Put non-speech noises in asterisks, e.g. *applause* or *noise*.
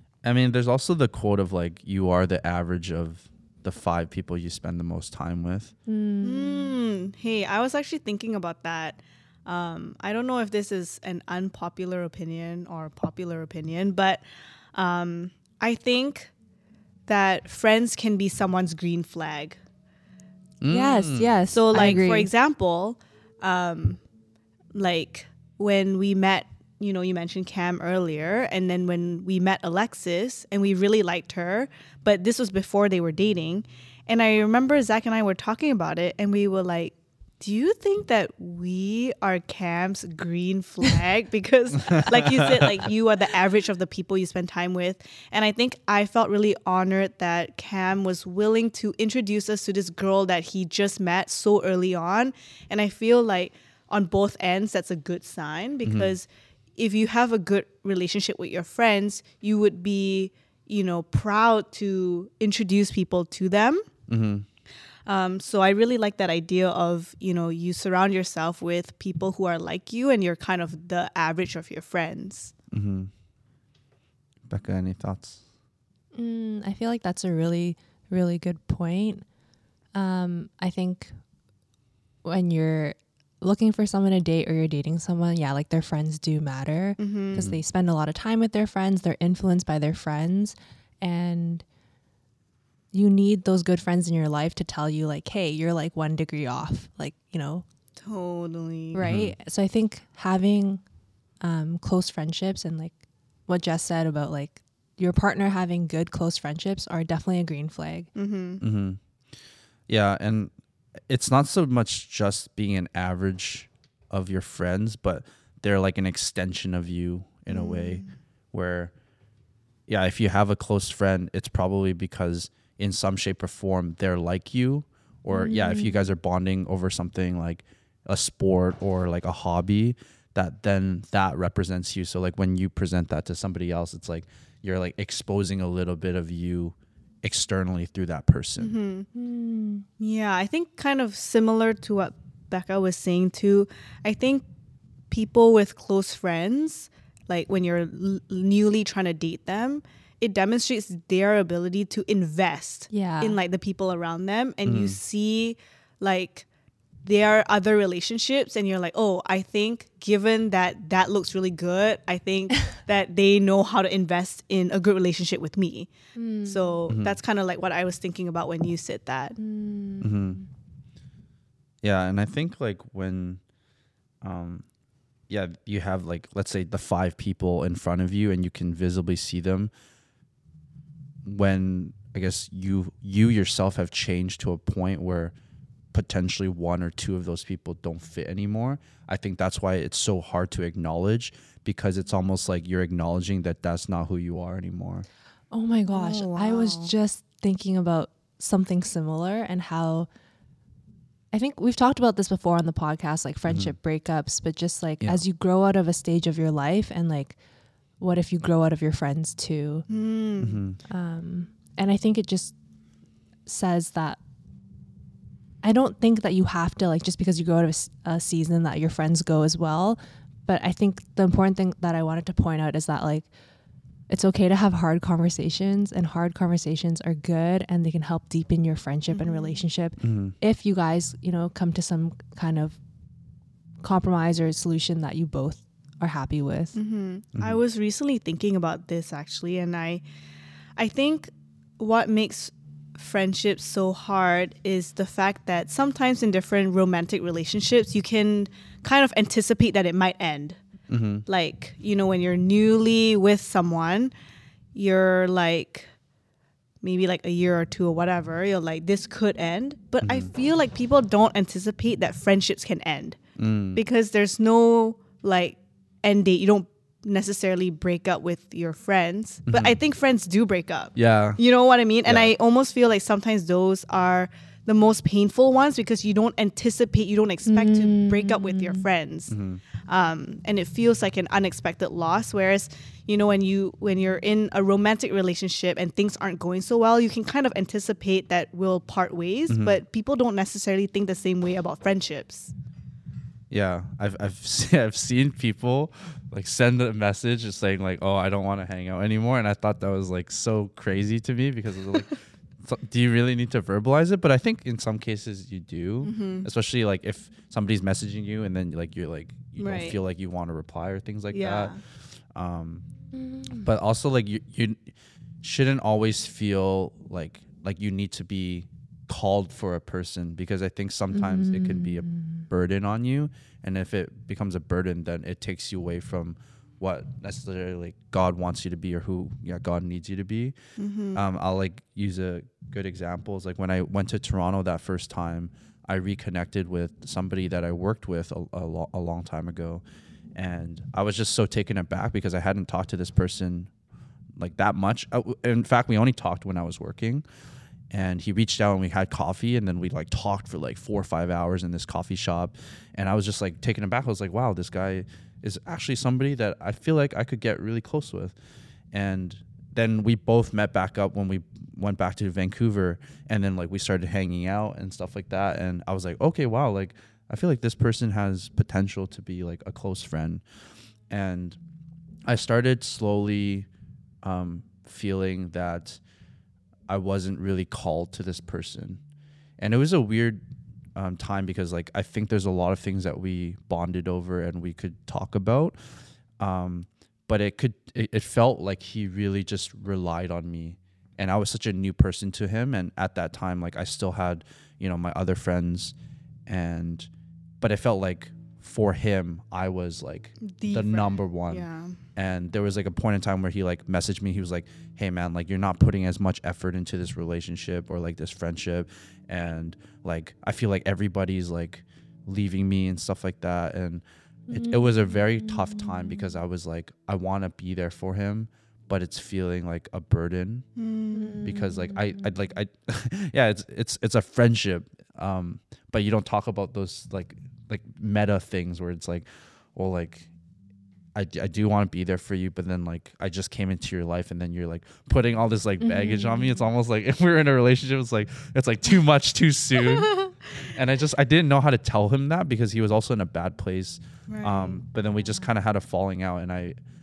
i mean there's also the quote of like you are the average of the five people you spend the most time with Mm. Mm. Hey, I was actually thinking about that. Um, I don't know if this is an unpopular opinion or popular opinion, but um, I think that friends can be someone's green flag. Yes. Mm. Yes. So, I like for example, um, like when we met, you know, you mentioned Cam earlier, and then when we met Alexis, and we really liked her, but this was before they were dating, and I remember Zach and I were talking about it, and we were like. Do you think that we are Cam's green flag? Because, like you said, like you are the average of the people you spend time with. And I think I felt really honored that Cam was willing to introduce us to this girl that he just met so early on. And I feel like on both ends, that's a good sign because if you have a good relationship with your friends, you would be, you know, proud to introduce people to them. hmm Um, so I really like that idea of, you know, you surround yourself with people who are like you and you're kind of the average of your friends. hmm becca any thoughts Mm, I feel like that's a really, really good point. Um, I think when you're looking for someone to date or you're dating someone, yeah, like their friends do matter Mm-hmm. because they spend a lot of time with their friends, they're influenced by their friends, and you need those good friends in your life to tell you, like, hey, you're like one degree off, like, you know, Totally. right? So I think having um, close friendships and like what Jess said about like your partner having good close friendships are definitely a green flag. Mm-hmm. Mm-hmm. Yeah, and it's not so much just being an average of your friends, but they're like an extension of you in a way where yeah, if you have a close friend, it's probably because in some shape or form they're like you or yeah, if you guys are bonding over something like a sport or like a hobby, that then that represents you. So like when you present that to somebody else, it's like you're like exposing a little bit of you externally through that person. Mm-hmm. Yeah, I think kind of similar to what Becca was saying too. I think people with close friends, like when you're l- newly trying to date them, it demonstrates their ability to invest Yeah. in like the people around them and you see like their other relationships and you're like oh i think given that that looks really good i think *laughs* that they know how to invest in a good relationship with me so that's kind of like what i was thinking about when you said that Mm-hmm. Yeah, and I think like when, um, yeah, you have like let's say the five people in front of you, and you can visibly see them. When I guess you you yourself have changed to a point where potentially one or two of those people don't fit anymore. I think that's why it's so hard to acknowledge because it's almost like you're acknowledging that that's not who you are anymore. Oh my gosh. Oh, I was just thinking about something similar and how I think we've talked about this before on the podcast, like mm-hmm. friendship breakups, but just like Yeah. as you grow out of a stage of your life and like what if you grow out of your friends too? Mm. Um, and I think it just says that I don't think that you have to like just because you go out of a season that your friends go as well. But I think the important thing that I wanted to point out is that like it's okay to have hard conversations and hard conversations are good and they can help deepen your friendship and relationship if you guys, you know, come to some kind of compromise or solution that you both are happy with. hmm I was recently thinking about this actually, and I, I think what makes friendships so hard is the fact that sometimes in different romantic relationships, you can kind of anticipate that it might end. Mm-hmm. Like you know, when you're newly with someone, you're like maybe like a year or two or whatever. You're like this could end, but I feel like people don't anticipate that friendships can end Mm. because there's no like end date. You don't necessarily break up with your friends, but I think friends do break up. Yeah. You know what I mean? And Yeah. I almost feel like sometimes those are the most painful ones because you don't anticipate, you don't expect to break up with your friends, Mm-hmm. um, and it feels like an unexpected loss. Whereas, you know, when you when you're in a romantic relationship and things aren't going so well, you can kind of anticipate that we'll part ways, Mm-hmm. but people don't necessarily think the same way about friendships. Yeah, I've I've *laughs* se- I've seen people like send a message just saying like, "Oh, I don't want to hang out anymore," and I thought that was like so crazy to me because it like, *laughs* so- do you really need to verbalize it? But I think in some cases you do, Mm-hmm. especially like if somebody's messaging you and then like you're like you Right. don't feel like you want to reply or things like yeah. that. Um, but also like you you shouldn't always feel like like you need to be called for a person because I think sometimes it can be a burden on you and if it becomes a burden then it takes you away from what necessarily God wants you to be or who yeah God needs you to be. Mm-hmm. Um, I'll like use a good example is like when I went to Toronto that first time, I reconnected with somebody that I worked with a, a, lo- a long time ago, and I was just so taken aback because I hadn't talked to this person like that much. Uh, w- in fact, we only talked when I was working. And he reached out and we had coffee and then we like talked for like four or five hours in this coffee shop. And I was just like taken aback. I was like, wow, this guy is actually somebody that I feel like I could get really close with. And then we both met back up when we went back to Vancouver and then like we started hanging out and stuff like that. And I was like, okay, wow, like I feel like this person has potential to be like a close friend. And I started slowly um, feeling that I wasn't really called to this person. And it was a weird um, time because like I think there's a lot of things that we bonded over and we could talk about. Um, but it could it, it felt like he really just relied on me and I was such a new person to him and at that time like I still had, you know, my other friends and but I felt like for him I was like the, friend. number one. Yeah. And there was like a point in time where he like messaged me. He was like, "Hey man, like you're not putting as much effort into this relationship or like this friendship, and like I feel like everybody's like leaving me and stuff like that." And it, it was a very tough time because I was like, I want to be there for him, but it's feeling like a burden because like I I like I *laughs* yeah it's it's it's a friendship, um, but you don't talk about those like like meta things where it's like, well like I, I do want to be there for you, but then like I just came into your life and then you're like putting all this like baggage on me. It's almost like *laughs* if we're in a relationship, it's like it's like too much too soon. *laughs* and I just I didn't know how to tell him that because he was also in a bad place. Um, but then we just kind of had a falling out, and I